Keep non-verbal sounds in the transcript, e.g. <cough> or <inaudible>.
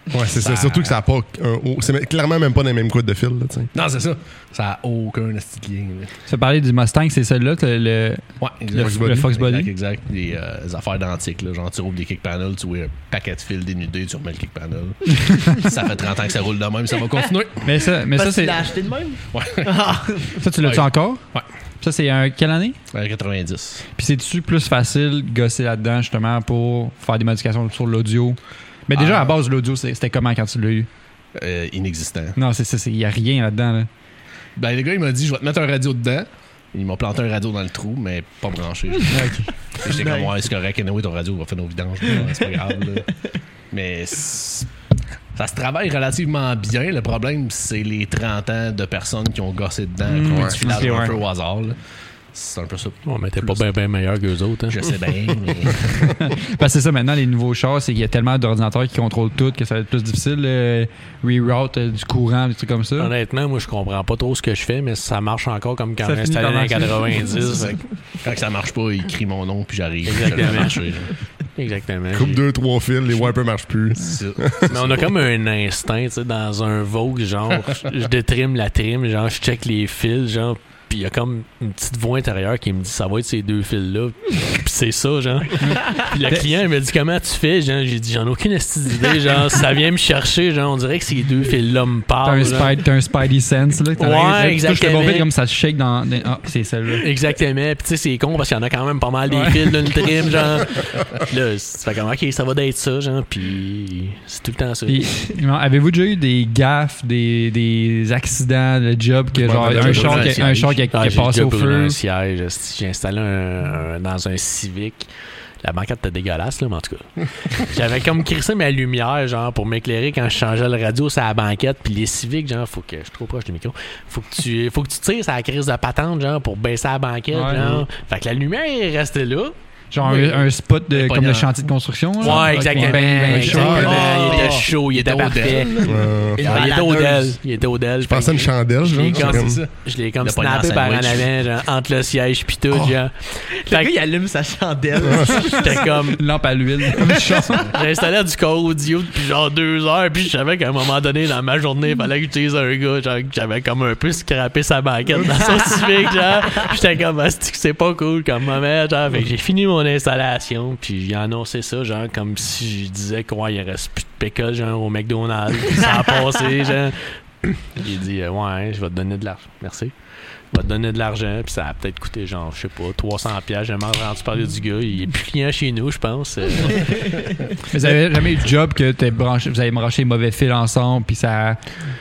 Ouais, c'est ça. Surtout que ça a pas. un haut- C'est clairement même pas dans les mêmes couettes de fil, là, tu sais. Non, c'est ça. Ça a aucun esti de lien. là. Tu as parlé du Mustang, c'est celle-là que le. Ouais, Le Fox Body. Fox Body. Exact, exact. Les, euh, les affaires d'antique, là. Genre, tu roules des kick panels, tu vois un paquet de fils dénudés, tu remets le kick <laughs> panel. ça fait 30 ans que ça roule de même, ça va continuer. Mais ça, mais ça, Parce que tu c'est. l'as acheté de même? Ça, tu l'as-tu Ouais. encore? Ouais. Ça, c'est un. Quelle année? Euh, 90. Puis c'est-tu plus facile de gosser là-dedans, justement, pour faire des modifications sur l'audio? Mais déjà, Euh. Ah. à base, l'audio, c'est- c'était comment quand tu l'as eu? Euh, inexistant. Non, c'est ça, il n'y a rien là-dedans. là. Ben, le gars, il m'a dit, je vais te mettre un radio dedans. Ils m'ont planté un radio dans le trou, mais pas branché. J'étais comme, ouais, c'est correct. Anyway, ton radio va faire nos vidanges. là. C'est pas grave. là. Mais c'est- ça se travaille relativement bien. Le problème, c'est les 30 ans de personnes qui ont gossé dedans, qui ont eu du Ok, filage ouais. un peu au hasard. là. C'est un peu ça. On mettait pas bien ben meilleur que les autres. hein. Je sais bien, mais Parce que c'est ça, maintenant, les nouveaux chars, c'est qu'il y a tellement d'ordinateurs qui contrôlent tout que ça va être plus difficile. euh, reroute euh, du courant, des trucs comme ça. Honnêtement, moi, je comprends pas trop ce que je fais, mais ça marche encore comme quand Ça j'ai finit par installé en marcher. <laughs> 90. fait <laughs> quand ça marche pas, il crie mon nom puis j'arrive. Je Exactement. vais marcher, là. que- Exactement. Ben Coupe deux, trois fils, les wipers marchent <laughs> plus. C'est ça. Mais on a comme un instinct, tu sais, dans un Vogue, genre, <laughs> je je détrime la trim, genre, je check les fils, genre, puis il y a comme une petite voix intérieure qui me dit, ça va être ces deux fils-là, puis c'est ça, genre. Puis le client, il me dit, comment tu fais, genre, j'ai dit, j'en ai aucune esti d'idée, genre, ça vient me chercher, genre, on dirait que ces deux fils-là me T'as parlent. un, genre. spide- t'as un Spidey Sense, là. que t'as Ouais, rien, là, puis Tu touches le bon exactement. fil comme ça shake dans. dans- Ah, c'est <laughs> celle-là. Exactement. Puis tu sais, c'est con parce qu'il y en a quand même pas mal des fils d'une trim, genre. Puis là, tu fais comme, OK, ça va d'être ça, genre. Puis c'est tout le temps ça. Puis, non, avez-vous déjà eu des gaffes, des, des accidents de job, que genre t'as un déjà char, brûlé qui, un un char qui, siège. qui Ah, est j'ai passé déjà au brûlé feu? un siège. esti. J'ai installé un, un- dans un Civic La banquette était dégueulasse, là, mais en tout cas. J'avais comme crissé ma lumière, genre, pour m'éclairer quand je changeais le radio sur la banquette. Puis les civiques, genre, faut que je suis trop proche du micro. Faut que tu, faut que tu tires sur la crise de patente, genre, pour baisser la banquette, Ouais, genre. Fait que la lumière est restée là. Genre un, un spot de, Mais pas comme le dans- chantier de construction. là. Ouais, exactement. Ben, ben, Exactement. chaud. Ah, Il était Oh. chaud, il Il était était au parfait. Euh, Genre, Ah, Il était au DEL. Il était au DEL. je pensais à une chandelle, Je genre. l'ai c'est comme, comme- ça. je l'ai comme Le poignard snappé par en sandwich. avant, genre, entre le siège pis Oh. tout, genre. Le Fait gars, que il allume sa chandelle. j'étais comme, Lampe à l'huile. <laughs> Comme une chanson. j'installais du corps audio depuis genre deux heures pis je savais qu'à un moment donné dans ma journée, il fallait que j'utilise un gars, genre, que j'avais comme un peu scrappé sa banquette dans son civique, genre. J'étais comme, Ah, c'est-tu que c'est pas cool comme moment, genre. Fait que j'ai fini mon installation pis j'ai annoncé ça, genre, comme si je disais quoi, il reste plus de pickle, genre, au McDonald's, pis ça a passé, genre. Il dit euh, Ouais, je vais te donner de l'argent. Merci. Je vais te donner de l'argent, puis ça a peut-être coûté genre, je sais pas, 300$. piastres. J'ai même entendu parler du gars. Il est plus client chez nous, je pense. Euh, Mais Vous avez jamais eu de job que t'es branché, vous avez branché les mauvais fils ensemble, puis ça.